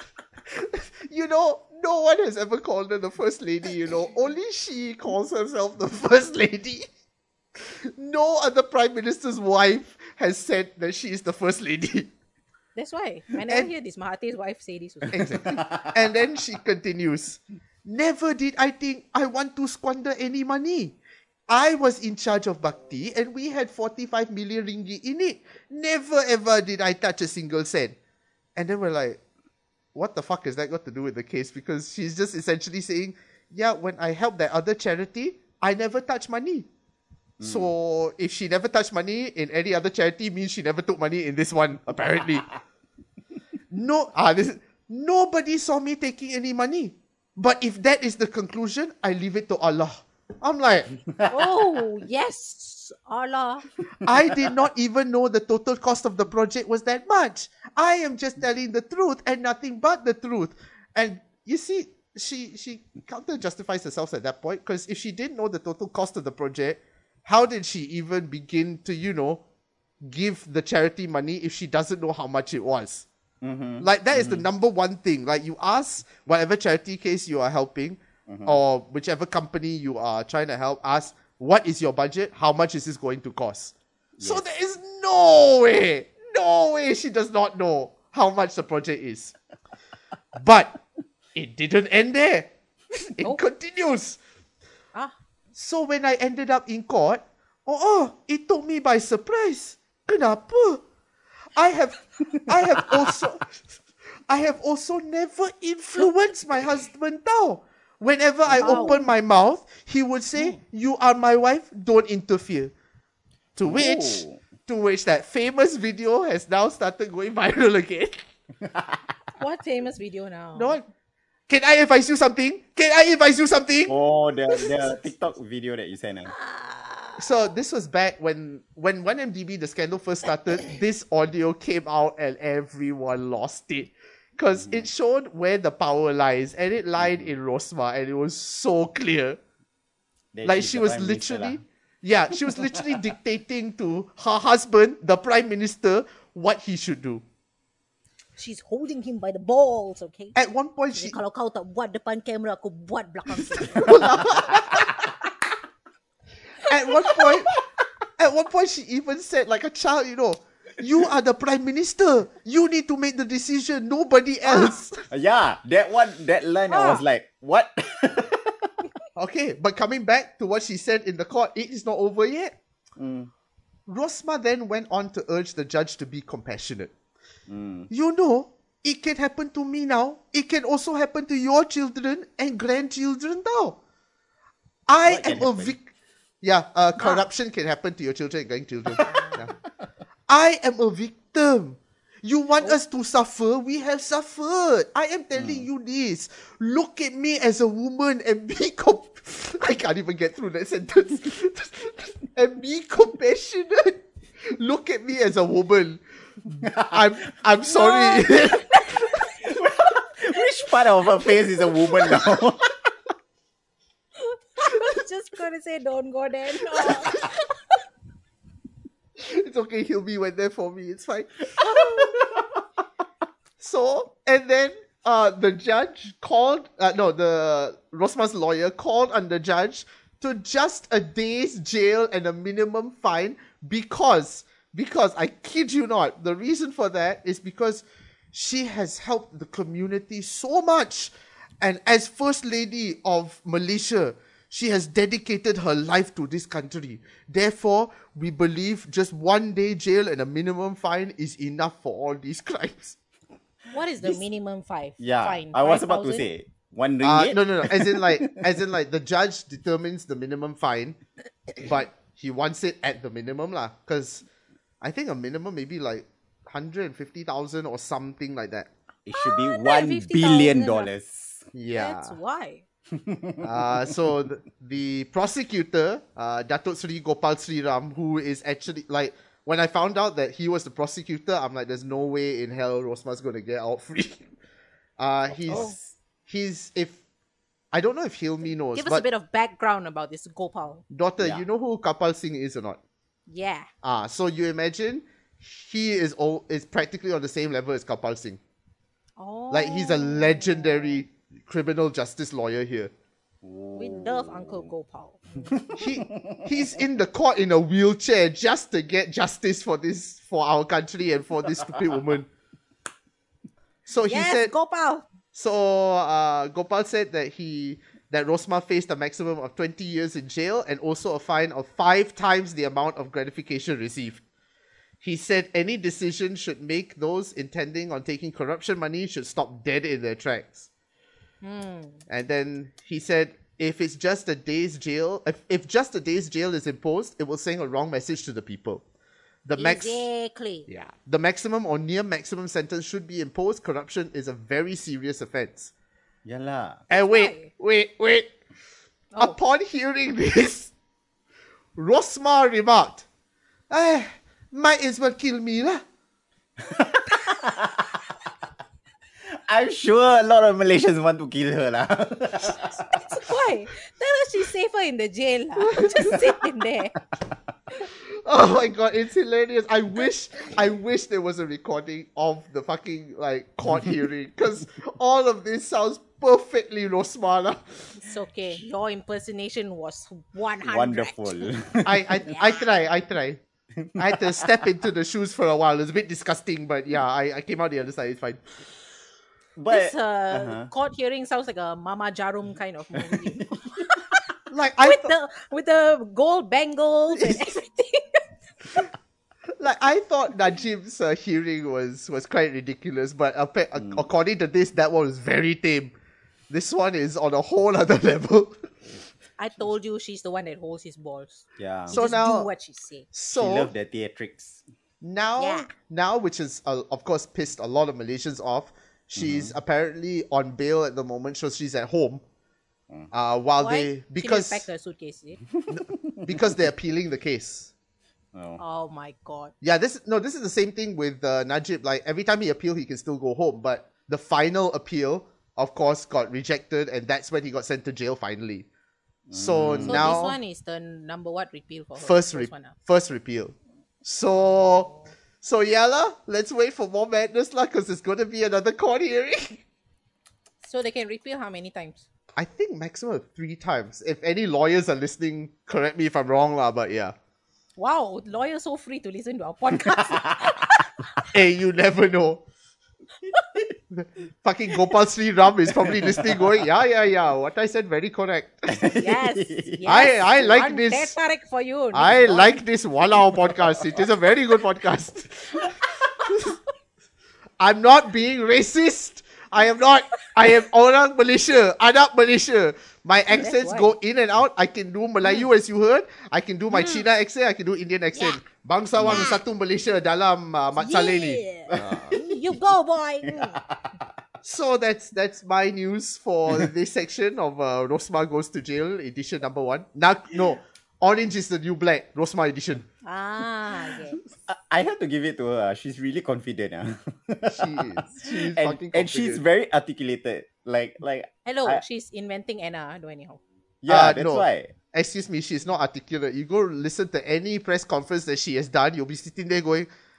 you know, no one has ever called her the first lady, you know. Only she calls herself the first lady. No other prime minister's wife has said that she is the first lady. That's why. I never And- hear this Mahathir's wife say this. also. Exactly. and then she continues. Never did I think I want to squander any money. I was in charge of Bhakti and we had 45 million ringgit in it. Never ever did I touch a single cent. And then we're like, what the fuck has that got to do with the case? Because she's just essentially saying, yeah, when I helped that other charity, I never touch money. So if she never touched money in any other charity, means she never took money in this one, apparently. no ah this nobody saw me taking any money. But if that is the conclusion, I leave it to Allah. I'm like, oh yes, Allah. I did not even know the total cost of the project was that much. I am just telling the truth and nothing but the truth. And you see, she she counter justifies herself at that point because if she didn't know the total cost of the project, how did she even begin to you know give the charity money if she doesn't know how much it was? Like that is the number one thing. Like you ask whatever charity case you are helping or whichever company you are trying to help, ask what is your budget? How much is this going to cost? So there is no way, no way she does not know how much the project is. but it didn't end there. It Nope. continues. Ah, So when I ended up in court, oh, oh it took me by surprise. Kenapa? I have, I have also, I have also never influenced my husband now. Whenever I Wow. open my mouth, he would say, "You are my wife. Don't interfere." To which, Oh. to which that famous video has now started going viral again. what famous video now? No, can I advise you something? Can I advise you something? Oh, the, the TikTok video that you sent. ah. us. So this was back when when 1MDB the scandal first started. this audio came out and everyone lost it because Mm. it showed where the power lies and it lied in Rosma and it was so clear. That Like is she the was Prime Minister literally, lah. yeah, she was literally dictating to her husband, the prime minister, what he should do. She's holding him by the balls, okay? At one point, she Jadi kalau kau tak buat depan kamera, aku buat belakang. at one point, at one point, she even said, like a child, you know, you are the prime minister. You need to make the decision. Nobody else. Yeah, that one, that line, I was Ah. like, what? okay, but coming back to what she said in the court, it is not over yet. Rosma then went on to urge the judge to be compassionate. You know, it can happen to me now. It can also happen to your children and grandchildren now. I What can am a happen? victim. Yeah, uh, corruption can happen to your children and grandchildren. Yeah. I am a victim. You want us to suffer? We have suffered. I am telling you this. Look at me as a woman and be comp- I can't even get through that sentence. and be compassionate. Look at me as a woman. I'm I'm sorry. Which part of her face is a woman now? I was just gonna say don't go there. No. it's okay, he'll be right there for me. It's fine. so, and then uh, the judge called, uh, no, the Rosma's lawyer called on the judge to just a day's jail and a minimum fine because, because I kid you not, the reason for that is because she has helped the community so much. And as First Lady of Malaysia, she has dedicated her life to this country. Therefore, we believe just one day jail and a minimum fine is enough for all these crimes. What is the minimum five? yeah, Fine, I was five about to thousand? say, one Uh, ringgit? no, no, no. As in like, as in like, the judge determines the minimum fine, but he wants it at the minimum lah. Because I think a minimum maybe like hundred and fifty thousand or something like that. It should be one 150,000 billion lah. dollars. Yeah. That's why. Uh, so the, the prosecutor, uh, Datuk Sri Gopal Sri Ram, who is actually like when I found out that he was the prosecutor, I'm like, there's no way in hell Rosma's gonna get out free. Uh, Oh. he's Oh. he's if I don't know if Hilmi knows, Give us but a bit of background about this Gopal. daughter, Yeah. you know who Kapal Singh is or not? Yeah. Ah, so you imagine he is all is practically on the same level as Kapal Singh. Oh. Like he's a legendary criminal justice lawyer here. We love Uncle Gopal. he he's in the court in a wheelchair just to get justice for this for our country and for this stupid woman. So he yes, said Gopal. so uh, Gopal said that he that Rosma faced a maximum of 20 years in jail and also a fine of 5 times the amount of gratification received. He said any decision should make those intending on taking corruption money should stop dead in their tracks. And then he said if it's just a day's jail, if, if just a day's jail is imposed, it will send a wrong message to the people. The max, Exactly. yeah, the maximum or near maximum sentence should be imposed. Corruption is a very serious offense. Yeah lah. And wait, wait, wait. Oh. Upon hearing this, Rosma remarked, eh, might as well kill me lah. I'm sure a lot of Malaysians want to kill her lah. Why? Tell her she's safer in the jail. lah. Just sit in there. Oh my god, it's hilarious. I wish I wish there was a recording of the fucking like court hearing because all of this sounds perfectly Rosmana. It's okay. Your impersonation was 100. Wonderful. I I, I try, I try. I had to step into the shoes for a while. It's a bit disgusting, but yeah, I, I came out the other side. It's fine. but this uh, uh-huh. court hearing sounds like a Mama Jarum kind of movie. Like Mm. I with thought- the with the gold bangles and everything. like I thought Najib's uh, hearing was was quite ridiculous, but appa- Mm. according to this, that one was very tame. This one is on a whole other level. I told you she's the one that holds his balls. yeah, You So just now- do what she say. she So loved the theatrics. now Yeah. now which is uh, of course pissed a lot of malaysians off she's Mm-hmm. apparently on bail at the moment so she's at home Mm. uh, while Why? they she didn't because pack her suitcase. eh? because they're appealing the case Oh. Oh my god. yeah this no this is the same thing with uh, najib like every time he appealed he can still go home but the final appeal of course got rejected and that's when he got sent to jail finally so Mm. So now this one is the number one repeal for her. first re- First one, ah. first repeal. So so yeah lah, let's wait for more madness lah, because there's gonna be another court hearing. So they can repeal how many times? I think maximum of three times. If any lawyers are listening, correct me if I'm wrong lah, but yeah. Wow, lawyers so free to listen to our podcast. hey, you never know. Fucking Gopal Sri Ram is probably listening going, yeah, yeah, yeah. What I said very correct. yes, yes. I like One this. dead Tarek for you. I Next one. like this one hour podcast. It is a very good podcast. I'm not being racist. I am not. I am orang Malaysia, anak Malaysia. My accents why. Hmm. go in and out. I can do Melayu as you heard. I can do my China accent. I can do Indian accent. Bangsawan satu Malaysia dalam uh, Mat Salleh ni. Yeah. you go, boy. Ah, So that's that's my news for this section of uh, Rosma goes to jail edition number one. Now, no, orange is the new black. Rosma edition. Ah, yes. I have to give it to her. ah. She's really confident. ah. She is. She is and, fucking and she's confident. very articulated. Like like Hello, I- she's inventing Anna. Do anyhow. yeah, Uh, that's no. why. excuse me, she's not articulate. You go listen to any press conference that she has done, you'll be sitting there going,